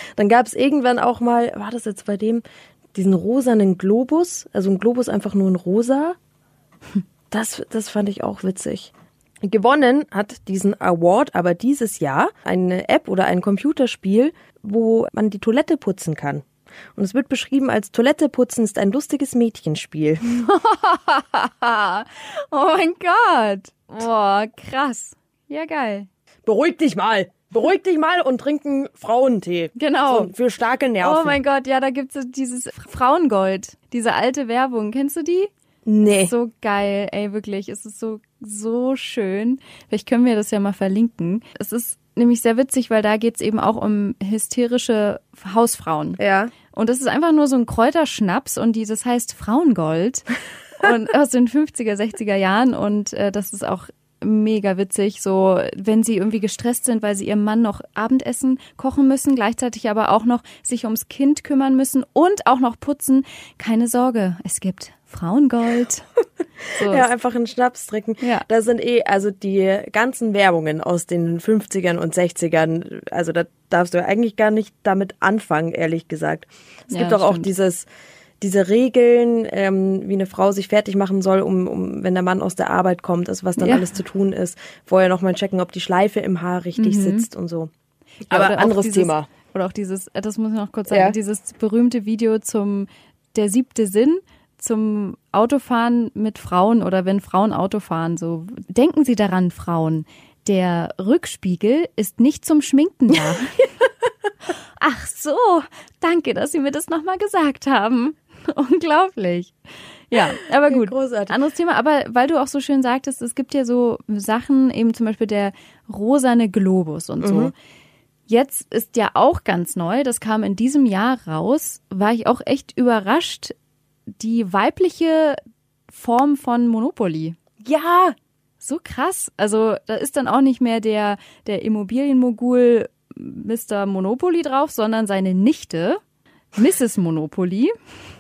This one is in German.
Dann gab es irgendwann auch mal, war das jetzt bei dem, diesen rosanen Globus, also ein Globus einfach nur in rosa. Das, das fand ich auch witzig. Gewonnen hat diesen Award aber dieses Jahr eine App oder ein Computerspiel, wo man die Toilette putzen kann. Und es wird beschrieben als Toilette putzen ist ein lustiges Mädchenspiel. Oh mein Gott. Boah, krass. Ja, geil. Beruhig dich mal! Beruhig dich mal und trinken Frauentee. Genau. So, für starke Nerven. Oh mein Gott, ja, da gibt's so dieses Frauengold, diese alte Werbung. Kennst du die? Nee. So geil, ey, wirklich. Es ist so, so schön. Vielleicht können wir das ja mal verlinken. Es ist nämlich sehr witzig, weil da geht's eben auch um hysterische Hausfrauen. Ja. Und das ist einfach nur so ein Kräuterschnaps und die, das heißt Frauengold und aus den 50er, 60er Jahren und äh, das ist auch mega witzig, so wenn sie irgendwie gestresst sind, weil sie ihrem Mann noch Abendessen kochen müssen, gleichzeitig aber auch noch sich ums Kind kümmern müssen und auch noch putzen. Keine Sorge, es gibt Frauengold. So Ja, ist- einfach einen Schnaps trinken. Ja. Da sind eh, also die ganzen Werbungen aus den 50ern und 60ern, also da darfst du eigentlich gar nicht damit anfangen, ehrlich gesagt. Es Ja, gibt doch auch stimmt. dieses, diese Regeln, ähm, wie eine Frau sich fertig machen soll, um, um wenn der Mann aus der Arbeit kommt, also was dann Ja. alles zu tun ist. Vorher nochmal checken, ob die Schleife im Haar richtig sitzt und so. Ja, Aber oder Mhm. auch anderes dieses, Thema. Oder auch dieses, äh, das muss ich noch kurz sagen, Ja. dieses berühmte Video zum Der siebte Sinn zum Autofahren mit Frauen oder wenn Frauen Auto fahren, so denken Sie daran, Frauen, der Rückspiegel ist nicht zum Schminken da. Ach so, danke, dass Sie mir das nochmal gesagt haben. Unglaublich. Ja, aber gut. großartig. Anderes Thema, aber weil du auch so schön sagtest, es gibt ja so Sachen, eben zum Beispiel der rosane Globus und so. Jetzt ist ja auch ganz neu, das kam in diesem Jahr raus, war ich auch echt überrascht, die weibliche Form von Monopoly. Ja, So krass. Also da ist dann auch nicht mehr der, der Immobilienmogul Mr. Monopoly drauf, sondern seine Nichte, Mrs. Monopoly.